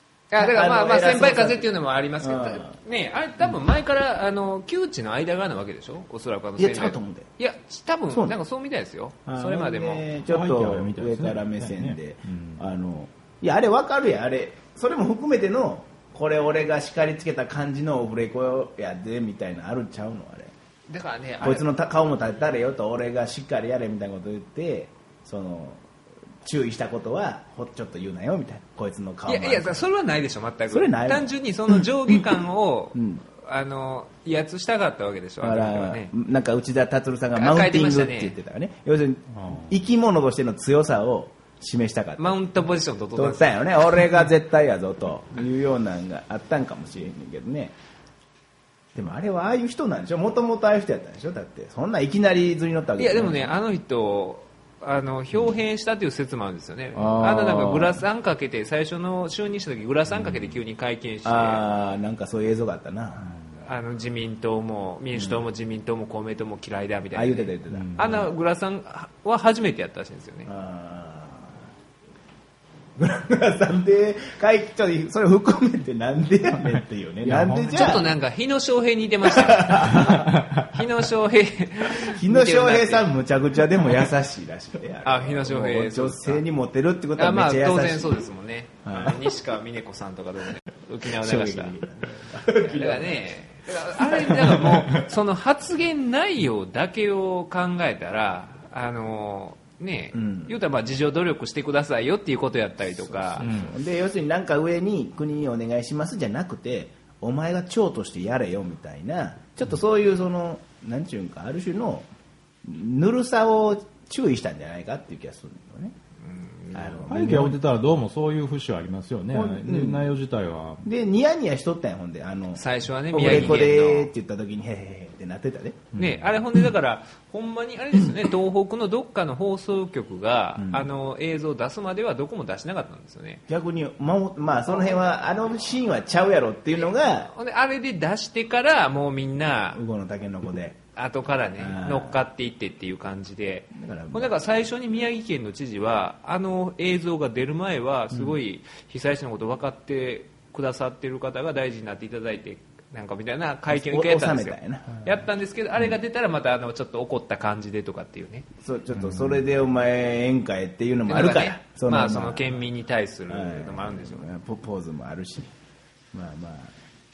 あだからまああのまあ偉そう先輩風っていうのもありますけどうねあれ多分前からあの旧知の間柄なわけでしょおそらくあのいや先輩違うと思うんだよいや多そう分なんかそうみたいですよあーそれまでほもんちょっと上から目線で、あのいやあれわかるやんあれそれも含めてのこれ俺が叱りつけた感じのオフレコやでみたいなあるんちゃうのあれだからねあこいれつのた顔も立たれよと俺がしっかりやれみたいなこと言ってその注意したことはほちょっと言うなよみたいなこいつの顔いもやいやそれはないでしょ全くそれないわ単純にその上下感を、うんあの威圧したかったわけでしょだかあの人はら、ねなんか内田達郎さんがマウンティングって言ってたからね要するに生き物としての強さを示したかったマウントポジションと取取っったたんやろね俺が絶対やぞというようなんがあったんかもしれんねんけどねでもあれはああいう人なんでしょもともとああいう人やったんでしょだってそんないきなり図に乗ったわいけやじでゃなもねあの人あの表変したという説もあるんですよね、あーあのなんかグラサンかけて最初の就任した時グラサンかけて急に会見して、あああなんかそういう映像があったな、の自民党も民主党も自民党も公明党も嫌いだみあたあい言うなね、てた言うてた、あのグラサンは初めてやったらしいんですよねあーグラグラさんで会議ちょっとそれ含めてなんでやねんっていうねいやなんでじちょっゃとあなんか日野翔平に似てましたね日野翔平日野翔平さんんむちゃくちゃでも優しいらしいねあ日野翔平もう女性にモテるってことあはめまっあちゃ優しい当然そうですもんね、はいあの西川峰子さんとかでもね沖縄流した衝撃だからねだからあれだからもうその発言内容だけを考えたらあのね、うん言うたらまあ自助努力してくださいよっていうことやったりとかで要するになんか上に国にお願いしますじゃなくてお前が長としてやれよみたいなちょっとそういうその、なんちゅうんかある種のぬるさを注意したんじゃないかっていう気がするんだよね。あの背景置いてたらどうもそういう節はありますよね、ほんうん内容自体はでニヤニヤしとったんやほんであの最初はねオフ宮レ城コでーっ県て言った時にへーへーへーってなってたで、の、ね、あれほんでだからほんまにあれですよね 東北のどっかの放送局が、あの映像を出すまではどこも出しなかったんですよね逆にまおまあその辺はあのシーンはちゃうやろっていうのがほんであれで出してからもうみんなウゴのタケノコで後からねあー乗っかっていってっていう感じでだからほんだから最初に宮城県の知事はあの映像が出る前はすごい被災地のこと分かってくださってる方が大事になっていただいてなんかみたいな会見を一回やったんですよお収めたんややったんですけどあれが出たらまたあのちょっと怒った感じでとかっていうねそうちょっとそれでお前宴会っていうのもあるから、なんねまあその県民に対するのもあるんでしょうねはいポポーズもあるしまあまあ